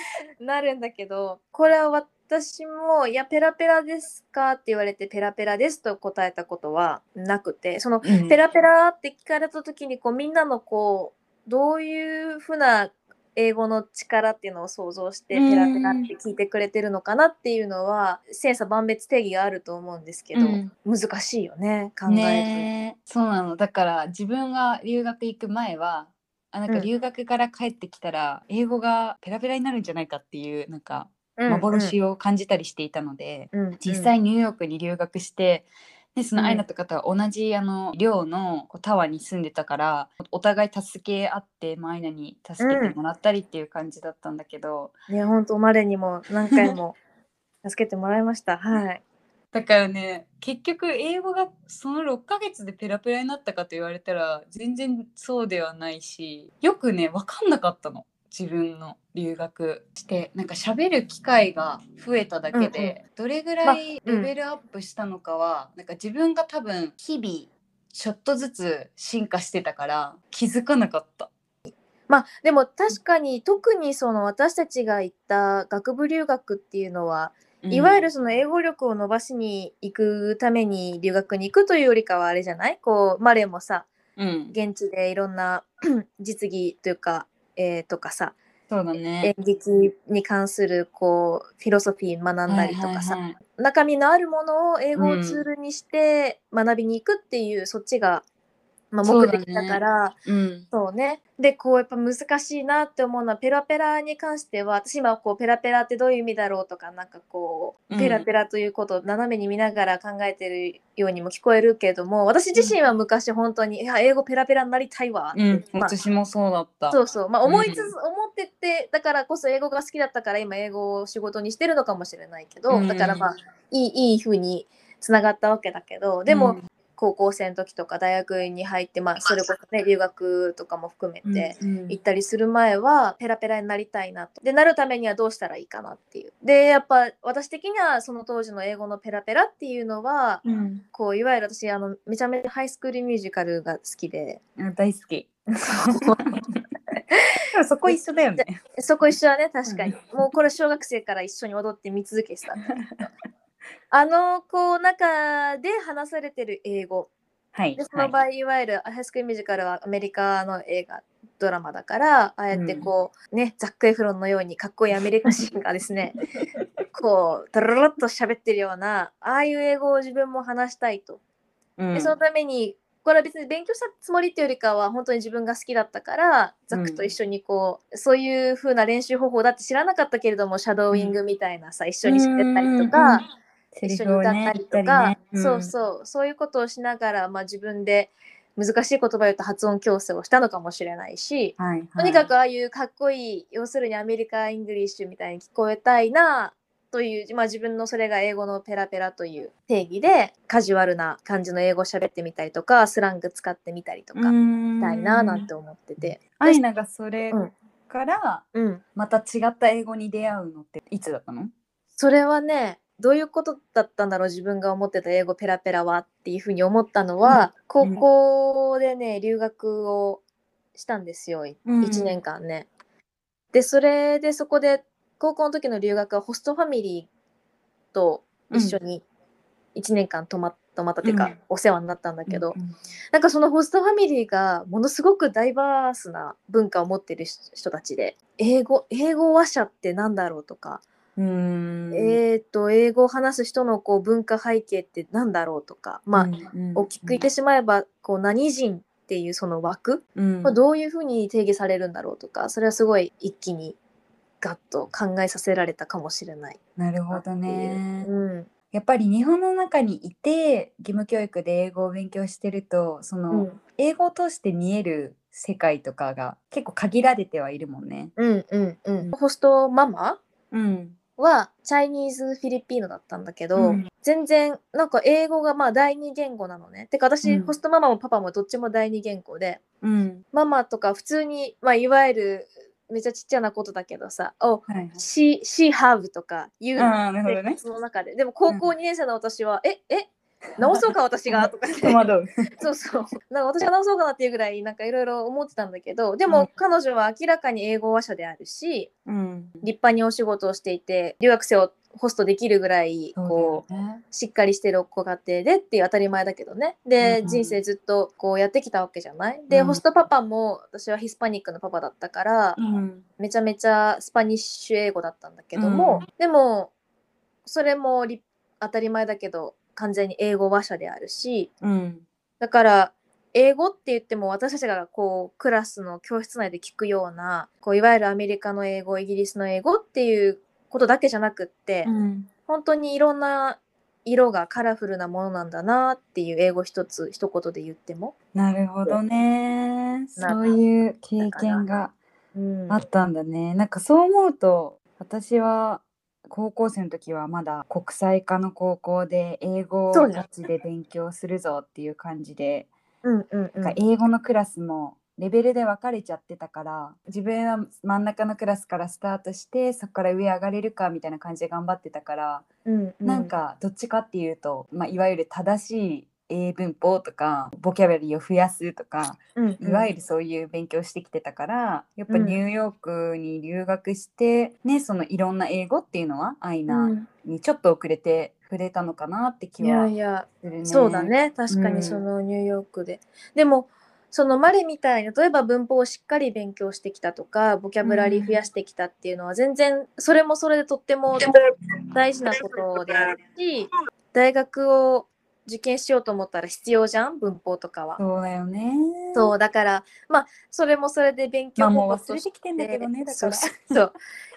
なるんだけどこれは私も「いやペラペラですか?」って言われて「ペラペラです」と答えたことはなくてその「ペラペラ」って聞かれた時にこうみんなのこうどういうふうな英語の力っていうのを想像してうんペラペラって聞いてくれてるのかなっていうのは千差万別定義があると思うんですけど、うん難しいよね考えると。ねえそうなのだから自分が留学行く前はあなんかうん留学から帰ってきたら英語がペラペラになるんじゃないかっていうなんかうん幻を感じたりしていたので、うんうん実際ニューヨークに留学してでそのアイナとかとは同じあの寮のこうタワーに住んでたからお互い助け合って、まあ、アイナに助けてもらったりっていう感じだったんだけど、ね本当までにも何回も助けてもらいましたはいだからね結局英語がその6ヶ月でペラペラになったかと言われたら全然そうではないしよくね分かんなかったの自分の留学してなんか喋る機会が増えただけで、どれぐらいまあうレんベルアップしたのかは、なんか自分が多分日々ちょっとずつ進化してたから気づかなかった。まあでも確かに特にその私たちが行った学部留学っていうのは、いわゆるその英語力を伸ばしに行くために留学に行くというよりかはあれじゃないこうマレーもさうん、うん、現地でいろんな 実技というか、えーとかさそうだね演。劇に関するこうフィロソフィー学んだりとかさ、はいはいはい中身のあるものを英語をツールにして学びに行くっていう、そっちが、まあ、そう目だね的だから。うんそうね。で、こうやっぱ難しいなって思うのは、ペラペラに関しては、私今こう、ペラペラってどういう意味だろうとか、なんかこうう、んペラペラということを斜めに見ながら考えてるようにも聞こえるけども、私自身は昔本当に、いや、英語ペラペラになりたいわって、うん、まあ、私もそうだった。そうそう、まあ思いつつ、うん思ってて、だからこそ英語が好きだったから、今英語を仕事にしてるのかもしれないけど、うんだからまあ、いい、いい風に繋がったわけだけど、でうも、ん高校生の時とか大学に入って、まあ、それこそね留学とかも含めてうんうん行ったりする前はペラペラになりたいなとでなるためにはどうしたらいいかなっていうでやっぱ私的にはその当時の英語のペラペラっていうのはうんこういわゆる私あのめちゃめちゃハイスクールミュージカルが好きでうん大好 き。でもそこ一緒だよね。そこ一緒はね確かにもうこれ小学生から一緒に踊って見続けてたんだけどあのこう中で話されてる英語はいで。その場合、い、わゆる「ハイスクールミュージカル」はアメリカの映画ドラマだからああやってこう、ねザック・エフロンのようにかっこいいアメリカ人がです ねこうドロロっと喋ってるようなああいう英語を自分も話したいと。うんでそのためにこれは別に勉強したつもりっていうよりかは本当に自分が好きだったからザックと一緒にこう、そういう風な練習方法だって知らなかったけれどもシャドーイングみたいなさ、一緒に喋ったりとか。うんうんセリ一緒フにを歌っねたりとか、言ったりねそうそうそういうことをしながら、まあ、自分で難しい言葉を言うと発音矯正をしたのかもしれないし、うんはいはい。とにかくああいうかっこいい要するにアメリカ・イングリッシュみたいに聞こえたいなという、まあ、自分のそれが英語のペラペラという定義でカジュアルな感じの英語を喋ってみたりとかスラング使ってみたりとかみしたいななんて思ってて。アイナがそれうんからうんまた違った英語に出会うのっていつだったの？それはねどういうことだったんだろう自分が思ってた英語ペラペラはっていうふうに思ったのは、うんうん高校でね留学をしたんですよ、いうん1年間ね。でそれでそこで高校の時の留学はホストファミリーと一緒に1年間泊まっ泊まったっていうか、うんお世話になったんだけど、うんなんかそのホストファミリーがものすごくダイバースな文化を持ってる人人たちで英語英語話者ってなんだろうとかうん。えー、と英語を話す人のこう文化背景って何だろうとか、まあ大きく言ってしまえばこう何人っていうその枠、まあどどういうふうに定義されるんだろうとかそれはすごい一気にガッと考えさせられたかもしれないなるほどっていうね。うんやっぱり日本の中にいて義務教育で英語を勉強してるとその、うん英語を通して見える世界とかが結構限られてはいるもんね。うんうんうんホストママうん。はチャイニーズフィリピーノだったんだけど、うん全然なんか英語がまあ第二言語なのね。てか私、うんホストママもパパもどっちも第二言語で、うん。ママとか普通に、まあ、いわゆるめちゃちっちゃなことだけどさ「お、はいはい。 she, she have」とか言うのああ、なるほどね。その中ででも高校2年生の私は「ええ直そうか私が」とかねう。そうそうなんか私が直そうかなっていうぐらいなんかいろいろ思ってたんだけどでも彼女は明らかに英語話者であるしうん。立派にお仕事をしていて留学生をホストできるぐらいこうそうだよねしっかりしてるご家庭でっていう当たり前だけどねで、うん人生ずっとこうやってきたわけじゃないで、うんホストパパも私はヒスパニックのパパだったから、うんめちゃめちゃスパニッシュ英語だったんだけども、でもそれも立当たり前だけど完全に英語話者であるしうんだから英語って言っても私たちがこうクラスの教室内で聞くようなこういわゆるアメリカの英語イギリスの英語っていうことだけじゃなくって、うん本当にいろんな色がカラフルなものなんだなっていう英語一つ一言で言っても、なるほどねなんかそういう経験がうんあったんだねなんかそう思うと私は高校生の時はまだ国際科の高校で英語をそうだガチで勉強するぞっていう感じでうんうんうんなんか英語のクラスもレベルで分かれちゃってたから自分は真ん中のクラスからスタートしてそこから上上がれるかみたいな感じで頑張ってたから、うんうんなんかどっちかっていうと、まあ、いわゆる正しい英文法とかボキャブラリーを増やすとかうんういんわゆるそういう勉強してきてたから、やっぱうんニューヨークに留学して、ね、そのいろんな英語っていうのはアイナにちょっと遅れて触れたのかなって気いやはいやするね。そうだね確かうんにそのニューヨークで、でもそのマレみたいに例えば文法をしっかり勉強してきたとかボキャブラリー増やしてきたっていうのは全然それもそれでとっても大事なことであるし大学を受験しようと思ったら必要じゃん文法とかは。そうだよね。そうだからまあそれもそれで勉ま強あもう忘法とれてきてんだけどねだから。 そうそうそう